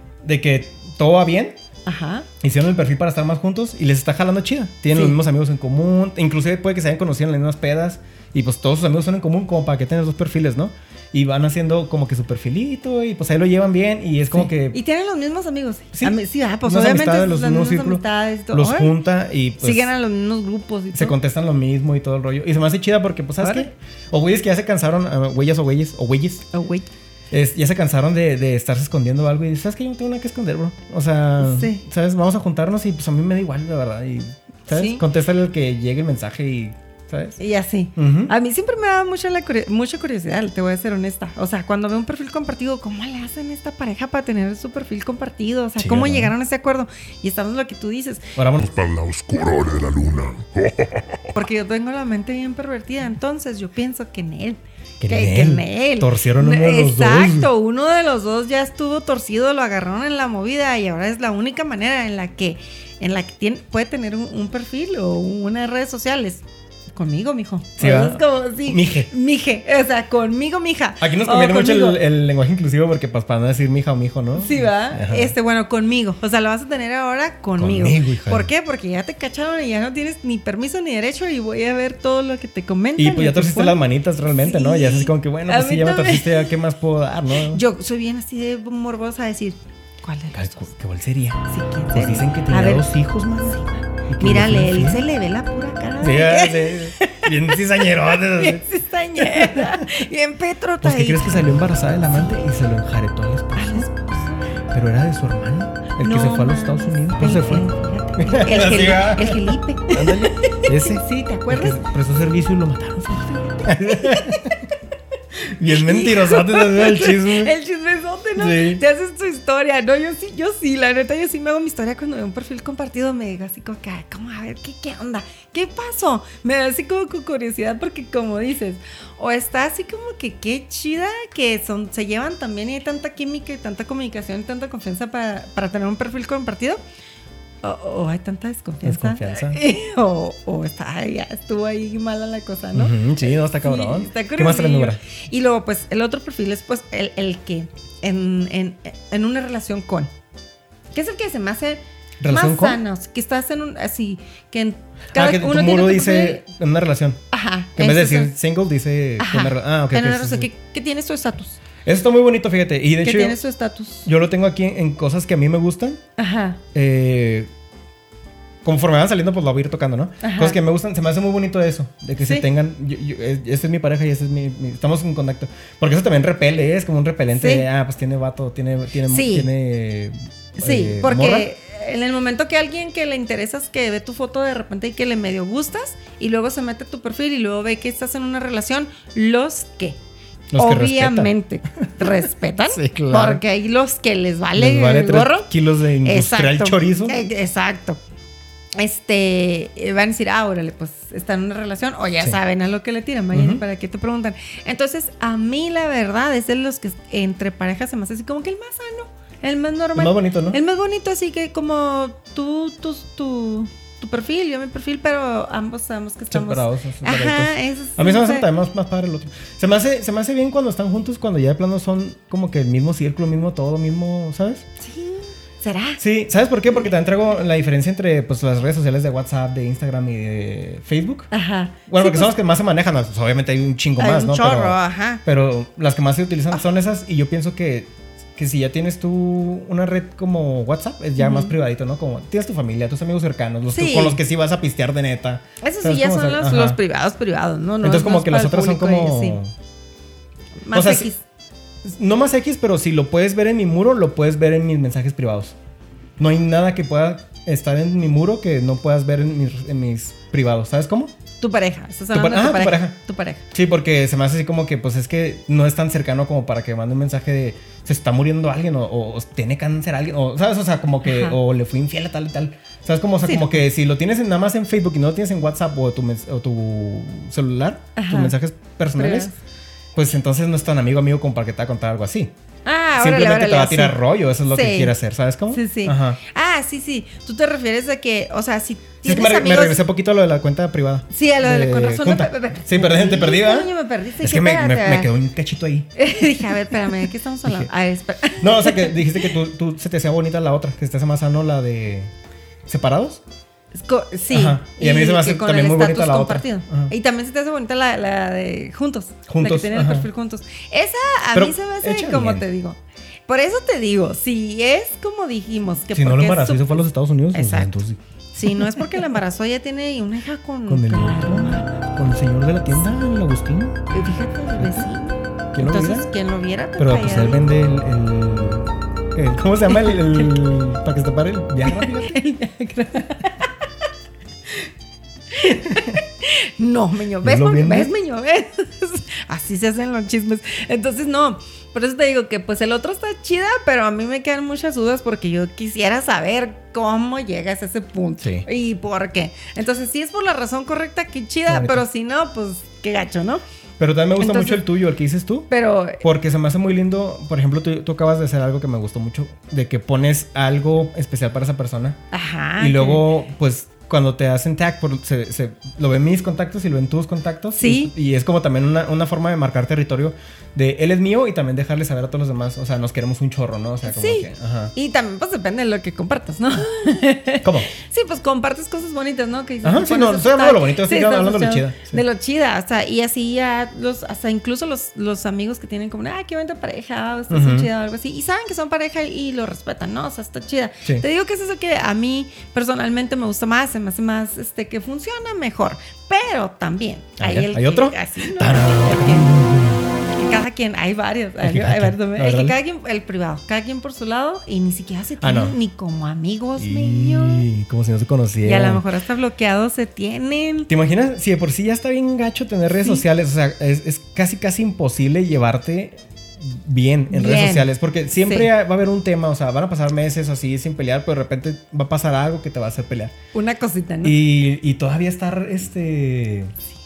De que todo va bien Ajá. Hicieron el perfil para estar más juntos y les está jalando chida. Tienen los mismos amigos en común. Inclusive puede que se hayan conocido en las mismas pedas. Y pues todos sus amigos son en común como para que tengan dos perfiles, ¿no? Y van haciendo como que su perfilito y pues ahí lo llevan bien y es como que... Y tienen los mismos amigos. Sí, sí ah, pues obviamente los mismos círculos. Los junta y pues... Siguen a los mismos grupos y Se contestan lo mismo y todo el rollo. Y se me hace chida porque pues, ¿sabes qué? O güeyes que ya se cansaron, uh, güeyes o güeyes, o güeyes. O güey ya se cansaron de, de, estarse escondiendo algo y ¿sabes que Yo no tengo nada que esconder, bro. O sea, ¿sabes? Vamos a juntarnos y pues a mí me da igual, la verdad. Y, ¿sabes? Contéstale al que llegue el mensaje y ¿sabes? Y así. A mí siempre me da mucha, la, mucha curiosidad, te voy a ser honesta. O sea, cuando veo un perfil compartido, ¿cómo le hacen esta pareja para tener su perfil compartido? O sea, ¿cómo llegaron a ese acuerdo? Y estamos lo que tú dices. Vamos para la oscura de la luna. Porque yo tengo la mente bien pervertida, entonces yo pienso que en él que, él. Torcieron uno de los Exacto, dos. Exacto, uno de los dos ya estuvo torcido, lo agarraron en la movida y ahora es la única manera en la que, en la que tiene, puede tener un perfil o una redes sociales conmigo, mijo. Sí, es como, sí. Mije. Mije. O sea, conmigo, mija. Aquí nos conviene mucho el, lenguaje inclusivo porque pues, para no decir mija o mijo, ¿no? Sí, va. Este, bueno, conmigo. O sea, lo vas a tener ahora conmigo. Conmigo, hija. ¿Por qué? Porque ya te cacharon y ya no tienes ni permiso ni derecho y voy a ver todo lo que te comentan. Y pues ya torciste las manitas realmente, ¿no? Ya es como que, bueno, pues sí, ya me torciste, ¿qué más puedo dar, no? Yo soy bien así de morbosa a decir, ¿cuál de los ¿Qué cuál sería? Sí, ¿quién pues dicen que tiene dos hijos, más. Mírale, él se le ve la pura cara. Sí, sí. Bien cizañerote. Bien cizañera. Bien Petro Pues que crees que salió embarazada del amante y se lo enjaretó al esposo. Pero era de su hermano, el que se fue a los Estados Unidos. ¿Cómo se fue? El, el, el Felipe. Ándale. Ese. Sí, ¿te acuerdas? El que prestó servicio y lo mataron. Bien mentirosote el chisme. El chismesote, ¿no? Te haces tu historia. No, yo sí, yo sí, la neta, yo sí me hago mi historia cuando veo un perfil compartido. Me digo así como que, ¿cómo? A ver, ¿qué, qué onda? ¿Qué pasó? Me da así como con curiosidad porque como dices, o está así como que qué chida que son, se llevan también y hay tanta química y tanta comunicación y tanta confianza para, para tener un perfil compartido o, hay tanta desconfianza. o, está, ya estuvo ahí mala la cosa, ¿no? sí, no, está cabrón. ¿Qué más trae Y luego, pues, el otro perfil es, pues, el, el que en, en, en, una relación con. ¿Qué es el que se me hace más sanos? Que estás en un, así, que en cada ah, que uno tu muro dice en una relación. Ajá. Que en vez de decir single, dice... ah, ok. okay, ¿Qué, tiene su estatus? Eso está muy bonito, fíjate. Y de hecho. ¿Qué tiene su estatus? Yo lo tengo aquí en, cosas que a mí me gustan. Ajá. Eh, conforme van saliendo, pues lo voy a ir tocando, ¿no? Cosas que me gustan, se me hace muy bonito eso, de que se tengan, esta es mi pareja y este es mi, estamos en contacto. Porque eso también repele, es como un repelente ah, pues tiene vato, tiene, tiene, sí. tiene Sí, eh, porque en el momento que alguien que le interesas que ve tu foto de repente y que le medio gustas y luego se mete a tu perfil y luego ve que estás en una relación, los que obviamente respetan, sí, claro. porque hay los que les vale, les vale el gorro. kilos de industrial chorizo. Eh, exacto este, eh, van a decir, ah, órale, pues están en una relación, o ya saben a lo que le tiran, vayan, ¿para qué te preguntan? Entonces, a mí la verdad es de los que entre parejas se me hace así como que el más sano, el más normal. El más bonito, ¿no? El más bonito, así que como tú, tú, tu, tu perfil, yo mi perfil, pero ambos sabemos que estamos... Separados, Ajá, eso A mí se me hace también más, más padre el otro. Se me, hace, se me hace bien cuando están juntos, cuando ya de plano son como que el mismo círculo, mismo todo, mismo, ¿sabes? Sí. ¿Será? Sí, ¿sabes por qué? Porque te traigo la diferencia entre pues, las redes sociales de WhatsApp, de Instagram y de Facebook. Ajá. Bueno, porque son pues las que más se manejan. Pues, obviamente hay un chingo más, un ¿no? Chorro, ajá. Pero las que más se utilizan son esas. Y yo pienso que, que si ya tienes tú una red como WhatsApp, es ya más privadito, ¿no? Como tienes tu familia, tus amigos cercanos, los con los que sí vas a pistear de neta. Eso sí, ya son los, privados, privados, ¿no? Entonces, como que las otras son como. Más X. No más X, pero si lo puedes ver en mi muro, lo puedes ver en mis mensajes privados. No hay nada que pueda estar en mi muro que no puedas ver en mis, privados. ¿Sabes cómo? Tu pareja. Estás hablando de tu pareja. Tu pareja. Sí, porque se me hace así como que, pues es que no es tan cercano como para que mande un mensaje de se está muriendo alguien o, tiene cáncer alguien, o, ¿sabes? O sea, como que, o le fui infiel a tal y tal. ¿Sabes? Como, o sea, como que si lo tienes nada más en Facebook y no lo tienes en WhatsApp o tu, o tu celular, tus mensajes personales, pues entonces no es tan amigo amigo como para que te va a contar algo así. Ah, Simplemente te va a tirar rollo, eso es lo que quiere hacer, ¿sabes cómo? Sí, sí. Ah, sí, sí. Tú te refieres a que, o sea, si tienes me, amigos... me regresé un poquito a lo de la cuenta privada. Sí, a lo de, la con razón. sí, perdí, te perdí, ¿verdad? me perdiste. Es que me, quedó un cachito ahí. Dije, a ver, espérame, ¿de qué estamos hablando? Ah, espera. No, o sea, que dijiste que tú, tú se te hacía bonita la otra, que te hace más sano la de separados. Sí. Y, a mí se me hace también muy bonita la compartido. otra. Y también se te hace bonita la, la de juntos. Juntos. La que tiene el perfil juntos. Esa a mí se me hace, como te digo. Por eso te digo, si es como dijimos. Que si no lo embarazó y se fue a los Estados Unidos, pues, Exacto. entonces sí. no es porque la embarazó, ella tiene una hija con. Con el, con el señor de la tienda, el Agustín. Eh, fíjate, el vecino. ¿Quién Entonces, lo viera? ¿quién lo viera? Pero pues él vende el, el, ¿Cómo se llama? El, para que se te pare el Viagra. el Viagra. no, meño, ¿ves? ¿Ves, meño? ¿Ves? Así se hacen los chismes. Entonces, no. Por eso te digo que pues el otro está chida, pero a mí me quedan muchas dudas porque yo quisiera saber cómo llegas a ese punto y por qué. Entonces, si es por la razón correcta, qué chida, pero si no, pues qué gacho, ¿no? Pero también me gusta mucho el tuyo, el que dices tú. Pero. Porque se me hace muy lindo. Por ejemplo, tú, tú, acabas de hacer algo que me gustó mucho. De que pones algo especial para esa persona. Ajá. Y luego, pues cuando te hacen tag, por, se, lo ven mis contactos y lo ven tus contactos. Sí. Y, es como también una, una, forma de marcar territorio de él es mío y también dejarle saber a todos los demás. O sea, nos queremos un chorro, ¿no? O sea, como sí. que. Ajá. Y también, pues depende de lo que compartas, ¿no? ¿Cómo? Sí, pues compartes cosas bonitas, ¿no? Que ajá, sí, no, estoy hablando de lo bonito, estoy hablando de lo chida. De lo chida, o sea, y así ya, los, hasta incluso los, los amigos que tienen como, ah, qué bonita pareja, o estás chida o algo así, y saben que son pareja y lo respetan, ¿no? O sea, está chida. Te digo que es eso que a mí personalmente me gusta más, se me hace más, este, que funciona mejor. Pero también ah, hay, el ¿Hay otro? Así, cada quien, hay varios, hay, varios. El que cada quien, el privado, cada quien por su lado y ni siquiera se ah, tienen ni como amigos, y... Como si no se conocieran. Y a lo mejor hasta bloqueados se tienen. ¿Te imaginas? Si de por sí ya está bien gacho tener redes sociales, o sea, es, es, casi casi imposible llevarte bien en redes sociales, porque siempre va a haber un tema, o sea, van a pasar meses así sin pelear, pero de repente va a pasar algo que te va a hacer pelear. Una cosita, ¿no? Y, y todavía estar, este...